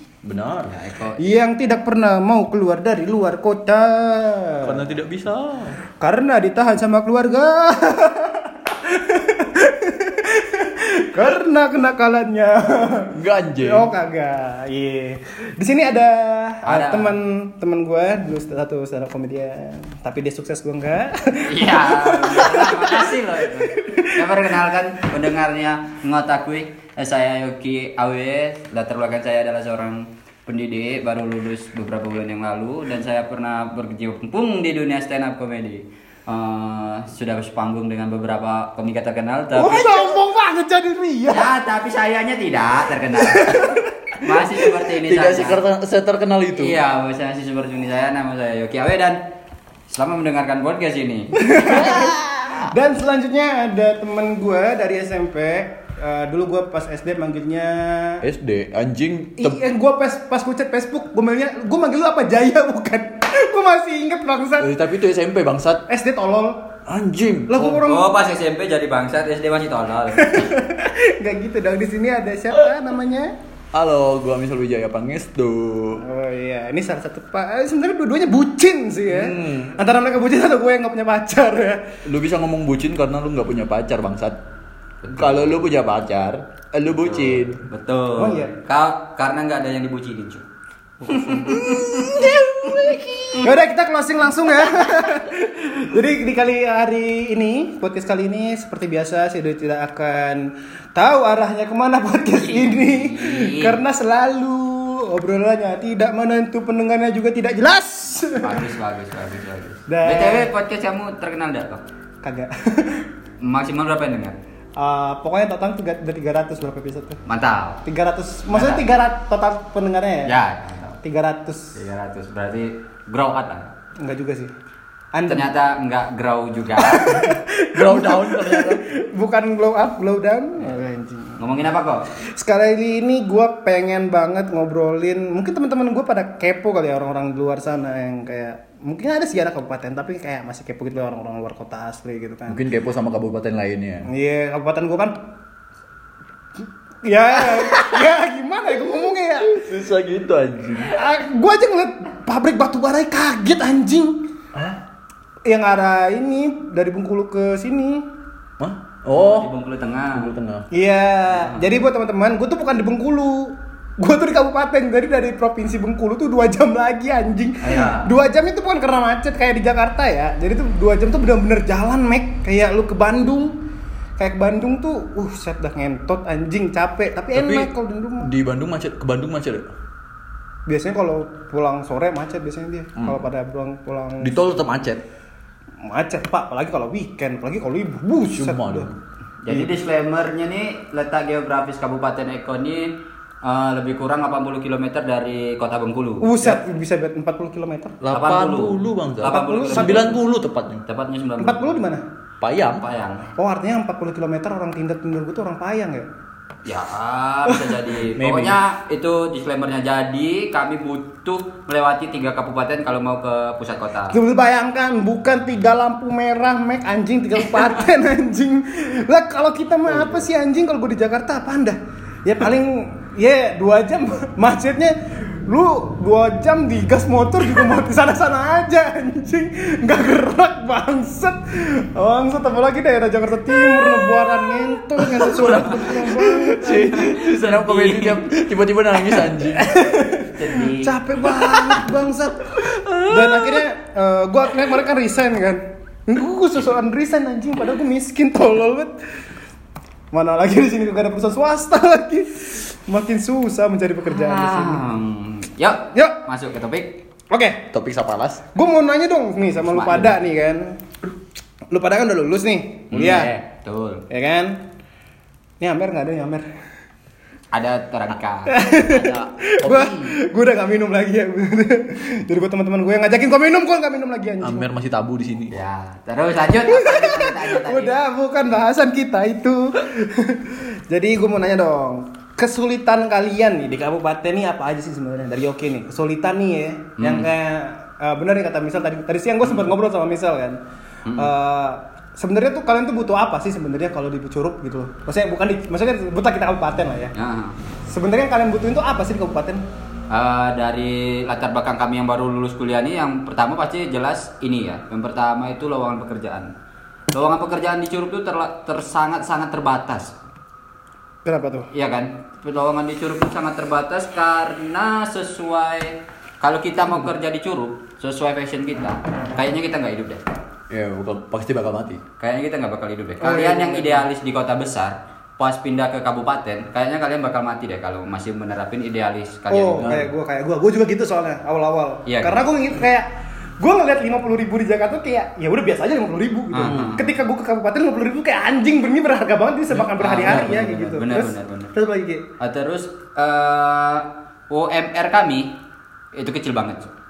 Benar. Ya, Eko. yang tidak pernah mau keluar dari luar kota Karena tidak bisa. karena ditahan sama keluarga. karena kenakalannya. Enggak anjing. Oh kagak, iya. Di sini ada, Ada. teman teman gue dulu satu stand up comedian, tapi dia sukses gue enggak. Iya. Terima kasih loh itu. Ya perkenalkan pendengarnya Ngotakui. Eh, Saya Yogi Awe. Latar belakang saya adalah seorang pendidik baru lulus beberapa bulan yang lalu dan saya pernah berkecimpung di dunia stand up comedy. Eh, sudah sepanggung dengan beberapa komika terkenal Wah, tapi sombong banget jadi Ria. ya tapi sayanya tidak terkenal. Masih seperti ini Tidak saja. sih karena saya terkenal itu. Iya, masih masih seperti ini saya nama saya Yogi Awe dan selamat mendengarkan podcast ini. Dan selanjutnya ada temen gue dari SMP. Eh, dulu gue pas SD manggilnya SD anjing Ih, tep- eh, gue pas pas gue chat Facebook gue manggilnya gue manggil lu apa Jaya bukan? gue masih inget bangsat. Eh, tapi itu SMP bangsat. SD tolol. Anjing. Lah gue Oh, orang oh, pas SMP jadi bangsat, SD masih tolol. nggak gitu dong. Di sini ada siapa namanya? Halo, gua Misal Wijaya Pangestu. Oh iya, ini salah satu pak. eh, Sebenarnya dua-duanya bucin sih ya. Hmm. Antara mereka bucin atau gue yang nggak punya pacar ya. Lu bisa ngomong bucin karena lu nggak punya pacar bangsat. Kalau lu punya pacar, eh, lu bucin. Betul. Oh, iya. Ka- karena nggak ada yang dibucinin, cuy. Yaudah Ya kita closing langsung ya. Jadi di kali hari ini podcast kali ini seperti biasa si Doi tidak akan tahu arahnya kemana podcast ini karena selalu obrolannya tidak menentu pendengarnya juga tidak jelas. Bagus, bagus, bagus, bagus. Dan- BTW podcast kamu terkenal enggak, Bang? Kagak. Maksimal berapa yang dengar? Ah, pokoknya total tiga, udah 300 berapa episode tuh? Mantap. 300 maksudnya 300 total pendengarnya ya? Ya, mantap. 300 300 berarti grow up lah. enggak juga sih. Anda Ternyata nggak grow juga. Grow down ternyata. bukan glow up, glow down. Oh, anjing. Ngomongin apa kok? Sekali ini gue pengen banget ngobrolin mungkin teman-teman gue pada kepo kali ya orang-orang di luar sana yang kayak mungkin ada sejarah kabupaten tapi kayak masih kepo gitu loh orang-orang luar kota asli gitu kan. Mungkin kepo sama kabupaten lainnya. Iya kabupaten gue kan ya ya gimana ya gue ngomongnya ya Susah gitu anjing. gue aja ngeliat pabrik batu barai kaget anjing yang arah ini dari Bengkulu ke sini Hah? Oh, Di Bengkulu Tengah. Bengkulu Tengah. Iya, jadi buat teman-teman, gue tuh bukan di Bengkulu. Gue tuh di kabupaten, jadi dari provinsi Bengkulu tuh dua jam lagi anjing. Iya. Dua jam itu bukan karena macet kayak di Jakarta ya. Jadi tuh dua jam tuh bener-bener jalan, Mek. Kayak lu ke Bandung. Kayak ke Bandung tuh, uh, set dah ngentot anjing, capek. Tapi, Tapi enak kalau di Bandung. di Bandung macet, ke Bandung macet. ya? Biasanya kalau pulang sore macet biasanya dia. Kalau pada pulang pulang Hmm. Di tol tetap macet. macet, Pak. Apalagi kalau weekend, apalagi kalau ibu. Buset. Cuma dah. dong. Iya. Jadi disclaimernya nih letak geografis Kabupaten Eko ini eh, lebih kurang 80 km dari Kota Bengkulu. Buset, bisa bet 40 km. 80, 80, Bang. 80. 90 tepatnya. Tepatnya 40 90. di mana? Payam. Payang. Oh, artinya 40 km orang tindak menurut gue tuh orang payang ya. Ya bisa jadi. Maybe. Pokoknya itu disclaimernya. Jadi kami butuh melewati tiga kabupaten kalau mau ke pusat kota. Coba bayangkan, bukan tiga lampu merah, Mac anjing tiga kabupaten anjing. Lah kalau kita mah apa sih anjing kalau gue di Jakarta apa anda? Ya paling ya dua jam macetnya lu dua jam di gas motor juga mau di sana sana aja anjing nggak gerak bangset bangset tambah lagi daerah Jakarta Timur lebaran ngentot ngentot suara Si, si stand up comedy dia Iya. tiba-tiba nangis anjing. Jadi capek banget bangsat dan akhirnya eh, gua akhirnya kemarin kan resign kan gue kesusahan resign anjing padahal gue miskin tolol banget mana lagi di sini gak ada perusahaan swasta lagi makin susah mencari pekerjaan di sini Hmm. Yuk, Yuk. masuk ke topik. oke Topik sapalas. gue mau nanya dong nih sama lu Sama pada nih kan lu pada kan udah lulus nih Iya, kuliah Betul. ya kan ini Amer nggak ada nih Amer Ada terangka. ada gue kopi. gue udah gak minum lagi ya jadi buat teman-teman gue yang ngajakin gue minum gue gak minum lagi anjing Amer masih tabu di sini. Iya. Ya, terus lanjut. Apa yang ditanya tadi? Udah bukan bahasan kita itu. Jadi gue mau nanya dong, kesulitan kalian nih di kabupaten nih apa aja sih sebenarnya dari Yoki nih? Kesulitan nih ya, yang kayak eh, bener nih kata misal tadi tadi siang gue sempat ngobrol sama misal kan. Eh, sebenarnya tuh kalian tuh butuh apa sih sebenarnya kalau di Curug gitu loh? Maksudnya bukan di, maksudnya buta kita kabupaten lah ya. Nah, Sebenarnya yang kalian butuhin tuh apa sih di kabupaten? eh, dari latar belakang kami yang baru lulus kuliah ini yang pertama pasti jelas ini ya. Yang pertama itu lowongan pekerjaan. Lowongan pekerjaan di Curug itu terla- tersangat-sangat terbatas. Kenapa tuh? Iya kan? Lowongan di Curug itu sangat terbatas karena sesuai kalau kita mau kerja di Curug sesuai passion kita, kayaknya kita nggak hidup deh. Ya, bakal- pasti bakal mati. Kayaknya kita nggak bakal hidup deh. Oh, iya, Kalian iya, yang idealis di kota besar, pas pindah ke kabupaten, kayaknya kalian bakal mati deh kalau masih menerapin idealis Oh, kalian. kayak gue, kayak gue, gue juga gitu soalnya awal-awal. Iya, Karena gue ngikut kayak gue ngeliat lima puluh ribu di Jakarta kayak ya udah biasa aja lima puluh ribu gitu. Ah. Ketika gue ke kabupaten lima puluh ribu kayak anjing benih berharga banget bisa makan berhari-hari benar, ya benar, kayak gitu. benar, terus, benar, benar. terus lagi kayak Ah, terus eh UMR kami itu kecil banget.